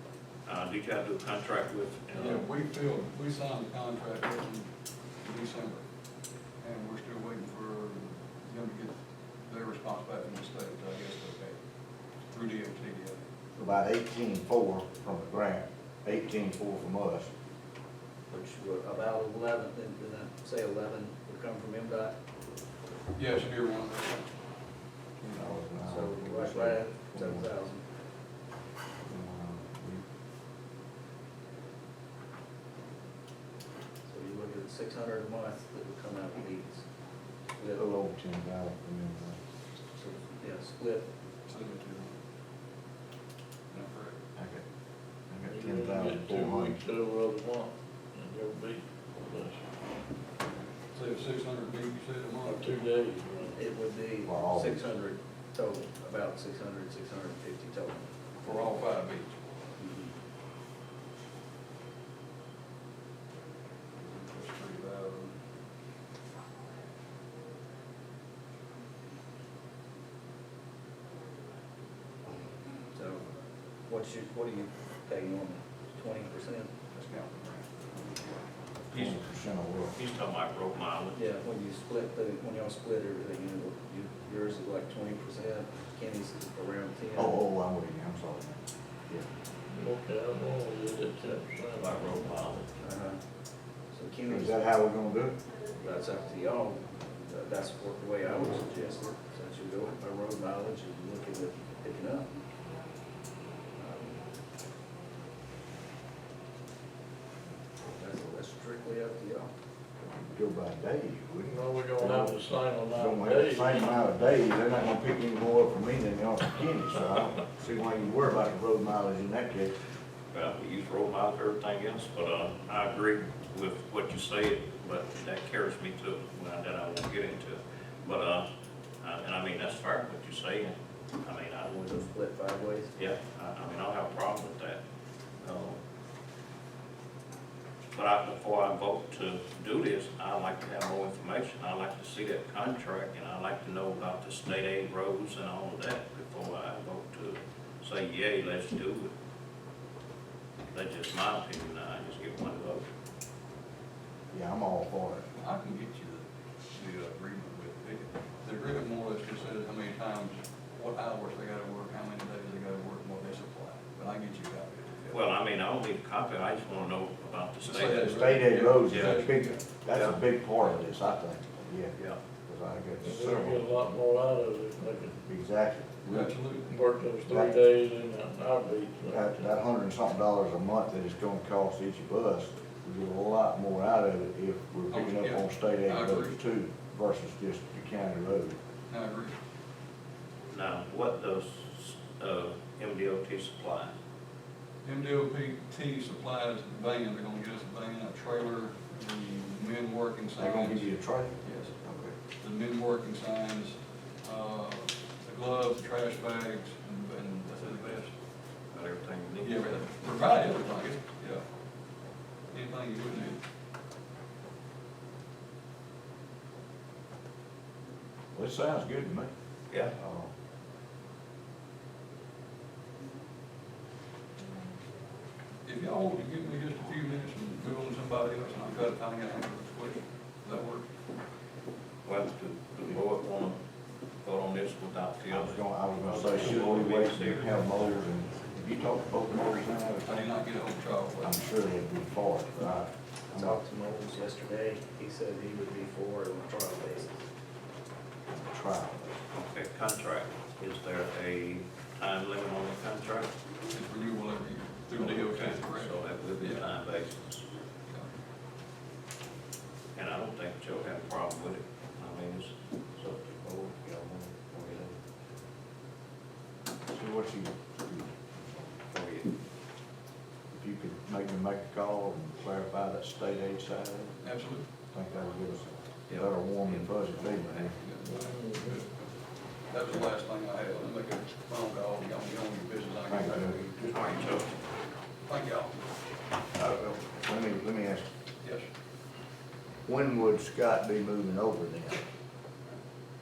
Uh, did y'all do a contract with? uh, Yeah, we filled, we signed the contract back in December, and we're still waiting for them to get their response back from the state, I guess, okay, through DOT, yeah. About eighteen-four from the grant, eighteen-four from us. which were about eleven, didn't didn't I say eleven would come from MDOT? Yes, you're one. uh, So Oh, right, right at Mm-hmm. seven thousand. So you look at six hundred a month that would come out of these. A Split, little over ten thousand from them. so, Yeah, split. Seventy-two. I got, uh, I got You ten thousand get Two four weeks hundred. over the month, and you'll be, that's Say it's six hundred feet, you said a month. two days, right? It would be For all. six hundred total, about six hundred, six hundred and fifty total. For all five beats. Mm-hmm. That's pretty bad. So what's your, what do you pay normally? Twenty percent? That's counting the grant. He's, Twenty percent of what? he's talking about road mileage. Yeah, when you split the, when y'all split everything, you know, you- yours is like twenty percent, Kenny's is around ten. Oh, oh, I'm with you, I'm sorry. Yeah, Okay, I'm all with it, that's fine. By road mileage. Uh-huh. So is Kenny's, that how we're gonna do it? that's up to y'all, Tha- that's what- the way I would suggest it, since you're going by road mileage and looking at picking up. Um, That's, that's strictly up to y'all. Go by day, you wouldn't. Well, we're gonna have the same amount Don't of have the days. same amount of days, they're not gonna pick any more up from me than they are from Kenny, so I don't see why you worry about the road mileage in that case. Well, we use road miles, everything else, but, uh, I agree with what you said, but that carries me to, well, that I won't get into. But, uh, I- and I mean, that's fair, what you're saying. I mean, I With would, a split five ways, yeah, I, I mean, I don't have a problem with that. Um, But I, before I vote to do this, i like to have more information. i like to see that contract, and i like to know about the state aid roads and all of that before I vote to say, yay, let's do it. That's just my opinion, I just give one vote. Yeah, I'm all for it. I can get you the, the agreement with, it. the agreement more or less just says how many times, what hours they gotta work, how many days they gotta work, and what they supply, but I can get you a copy. of it. Well, I mean, I don't need a copy, I just wanna know about the Just state say aid. that. State aid roads is a Yeah. big, that's Yeah. a big part of this, I think, yeah, Yeah, because I got We'll get several, a lot more out of it if I exactly. Absolutely. can work those three days in an outreach. That, that hundred and something dollars a month that it's gonna cost each of us, we get a lot more out of it if we're picking up on state aid Yeah, I agree. roads too versus just the county road. No, I agree. now, what does, uh, MDOT supply? MDOPT supplies the van, they're gonna get us a van, a trailer, the men working signs. They're gonna give you a trailer? Yes, Okay. the men working signs, uh, the gloves, trash bags, and, and that's the best. Got everything you need? Yeah, but provide everything, yeah. Anything you would need. Well, it sounds good to me. Yeah, Uh, If y'all want to give me just a few minutes and move on to somebody else, and I've got to find out how to switch, does that work? Well, do the board want to vote on this without the I was other? gonna, I was gonna say, should we wait till you have mowers and, if you talk to both mowers now, I did not get a hold of Charles, I'm but sure they'd be for it, but I, I I'm not talked to Knowles yesterday, he said he would be for it on a trial basis. trying. Okay, contract, is there a time limit on the contract? it's renewable every year, through DOT, correct? So that would be a time basis, Yeah. and I don't think Joe had a problem with it. I mean, it's, it's up to the board, y'all want to, go ahead. So what you, Go ahead. if you could make me make a call and clarify that state aid side, of it, Absolutely. I think that would give us a better warm and fuzzy feeling. That was the last thing I had, I'm making a phone call, y'all, y'all on your business, I can Thank tell you. you. All right, Joe, Thank y'all. Uh, Let me, let me ask, Yes. when would Scott be moving over then?